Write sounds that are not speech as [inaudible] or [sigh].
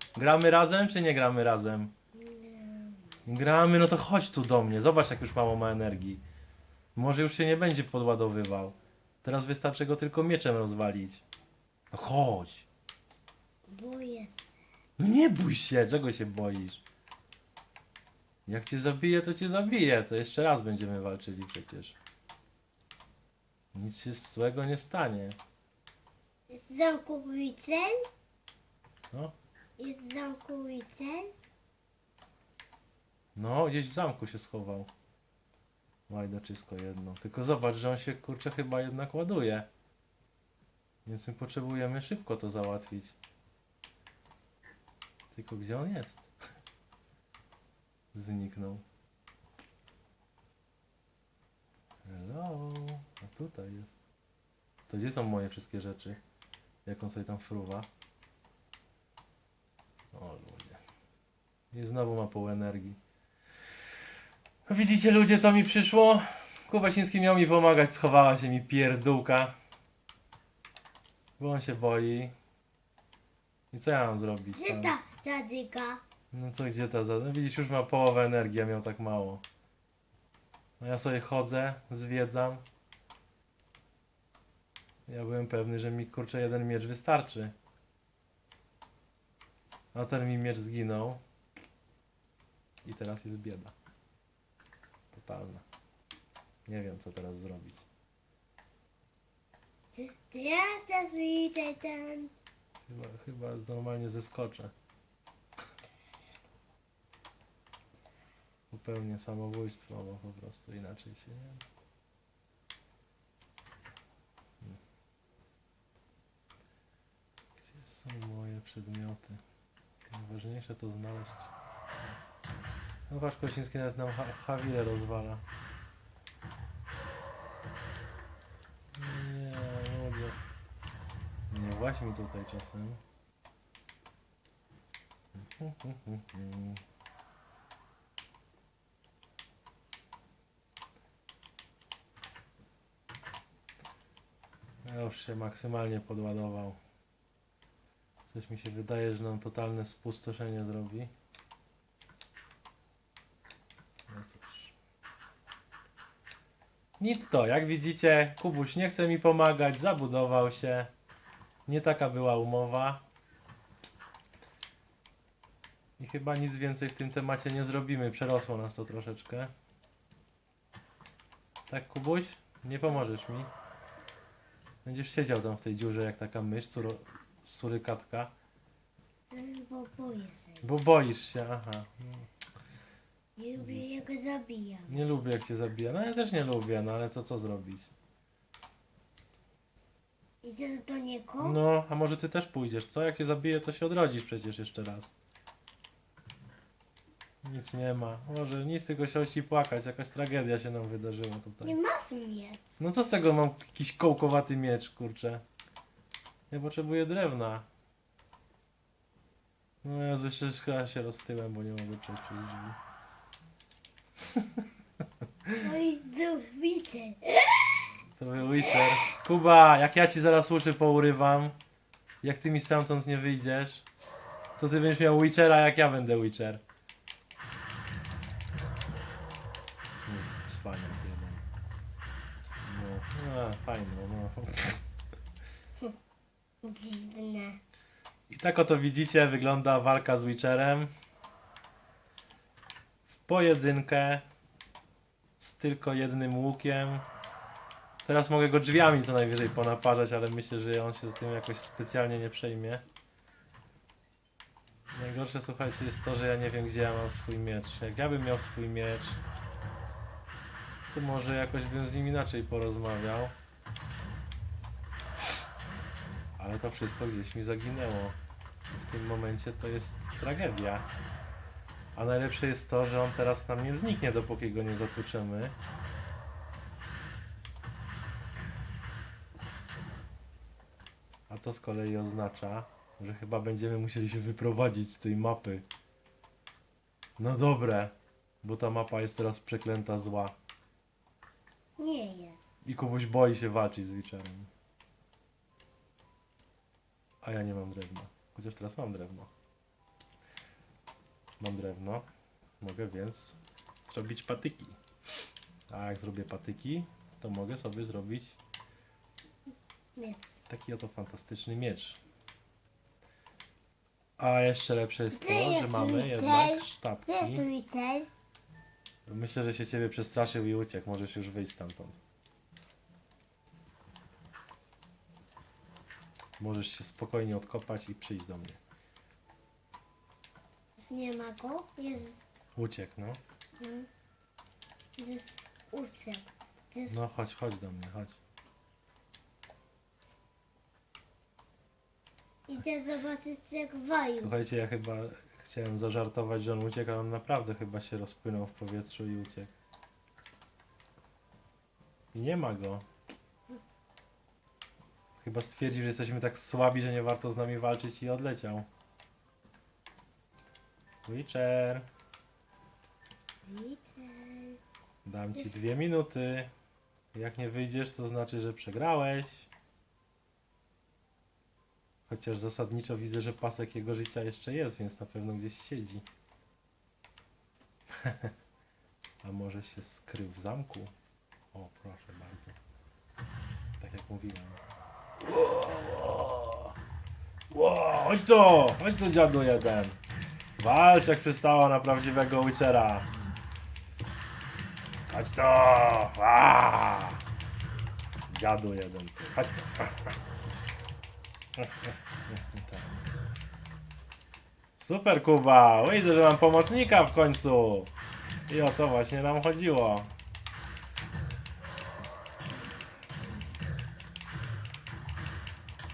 Gramy razem, czy nie gramy razem? Gramy, no to chodź tu do mnie. Zobacz, jak już mało ma energii. Może już się nie będzie podładowywał. Teraz wystarczy go tylko mieczem rozwalić. No chodź. boję się. No nie bój się, czego się boisz? Jak cię zabije, to cię zabije. To jeszcze raz będziemy walczyli przecież. Nic się złego nie stanie. Jest zamkowy cel? No. Jest zamkowy cel? No, gdzieś w zamku się schował. Łajdaczysko jedno. Tylko zobacz, że on się kurczę chyba jednak ładuje. Więc my potrzebujemy szybko to załatwić. Tylko gdzie on jest? [laughs] Zniknął. Hello. A tutaj jest. To gdzie są moje wszystkie rzeczy? Jak on sobie tam fruwa? O ludzie. I znowu ma pół energii. No Widzicie ludzie co mi przyszło? Kubasiński miał mi pomagać, schowała się mi pierdółka. Bo on się boi. I co ja mam zrobić? Gdzie sam? ta zadyga? No co gdzie ta za... No widzisz, już ma połowę energii, a miał tak mało. No ja sobie chodzę, zwiedzam. Ja byłem pewny, że mi kurczę jeden miecz wystarczy. A ten mi miecz zginął. I teraz jest bieda. Totalna. Nie wiem co teraz zrobić. Czy, czy ja ten? Chyba, chyba normalnie zeskoczę. Popełnię samobójstwo, bo po prostu inaczej się nie. Hmm. Gdzie są moje przedmioty? Najważniejsze to znaleźć. No wasz Kosiński nawet nam ha- Hawilę rozwala. Nie, ludzie. Nie właź mi tutaj czasem. Ja już się maksymalnie podładował. Coś mi się wydaje, że nam totalne spustoszenie zrobi. No cóż. Nic to, jak widzicie, Kubuś nie chce mi pomagać, zabudował się. Nie taka była umowa. I chyba nic więcej w tym temacie nie zrobimy. Przerosło nas to troszeczkę. Tak, Kubuś? Nie pomożesz mi. Będziesz siedział tam w tej dziurze jak taka mysz, suro, surykatka. Bo boję się. Bo boisz się, aha. Nie lubię jak go zabijam. Nie lubię jak cię zabija. No ja też nie lubię, no ale co co zrobić? Idziesz do niego? No, a może ty też pójdziesz, co? Jak cię zabije, to się odrodzisz przecież jeszcze raz. Nic nie ma. Może nic, tylko się ości płakać. Jakaś tragedia się nam wydarzyła Nie tutaj. masz mieć. No co z tego mam jakiś kołkowaty miecz, kurczę. Ja potrzebuję drewna. No ja jeszcze chyba się roztyłem, bo nie mogę przejść przez drzwi. Oj, był widzę. To był Witcher. Kuba, jak ja ci zaraz uszy pourywam, jak ty mi stamtąd nie wyjdziesz, to ty będziesz miał Witchera, jak ja będę Witcher. Hmm, Cwaniak jeden. A, fajnie, no. Dziwne. I tak oto widzicie, wygląda walka z Witcherem. W pojedynkę. Z tylko jednym łukiem. Teraz mogę go drzwiami co najwyżej ponaparzać, ale myślę, że on się z tym jakoś specjalnie nie przejmie. Najgorsze, słuchajcie, jest to, że ja nie wiem, gdzie ja mam swój miecz. Jak ja bym miał swój miecz, to może jakoś bym z nim inaczej porozmawiał. Ale to wszystko gdzieś mi zaginęło. W tym momencie to jest tragedia. A najlepsze jest to, że on teraz nam nie zniknie, dopóki go nie zatłuczemy. A to z kolei oznacza, że chyba będziemy musieli się wyprowadzić z tej mapy. No dobre, bo ta mapa jest teraz przeklęta zła. Nie jest. I kogoś boi się walczyć z Witcherem. A ja nie mam drewna. Chociaż teraz mam drewno. Mam drewno. Mogę więc zrobić patyki. A jak zrobię patyki, to mogę sobie zrobić Więc. taki oto fantastyczny miecz. A jeszcze lepsze jest Gdzie to, że jest mamy Witcher? jednak Gdzie sztabki. jest Witzel? Myślę, że się ciebie przestraszył i uciekł. Możesz już wyjść stamtąd. Możesz się spokojnie odkopać i przyjść do mnie. Nie ma go. Jest. Uciekł, no. mm, Jest usek. Jest No chodź, chodź do mnie, chodź. Idę zobaczyć jak waju. Słuchajcie, ja chyba chciałem zażartować, że on uciekł, ale on naprawdę chyba się rozpłynął w powietrzu i uciekł. I nie ma go. Chyba stwierdził, że jesteśmy tak słabi, że nie warto z nami walczyć i odleciał. Witcher, Witzel. dam ci dwie minuty. Jak nie wyjdziesz, to znaczy, że przegrałeś. Chociaż zasadniczo widzę, że pasek jego życia jeszcze jest, więc na pewno gdzieś siedzi. [laughs] A może się skrył w zamku? O, proszę bardzo. Tak jak mówiłem. Ło, chodź tu! Chodź tu, dziadu jeden! Walcz jak przystała na prawdziwego Witchera! Chodź! Aaa! Dziadu jeden. Chodź. Tak. Super Kuba! Widzę, że mam pomocnika w końcu! I o to właśnie nam chodziło.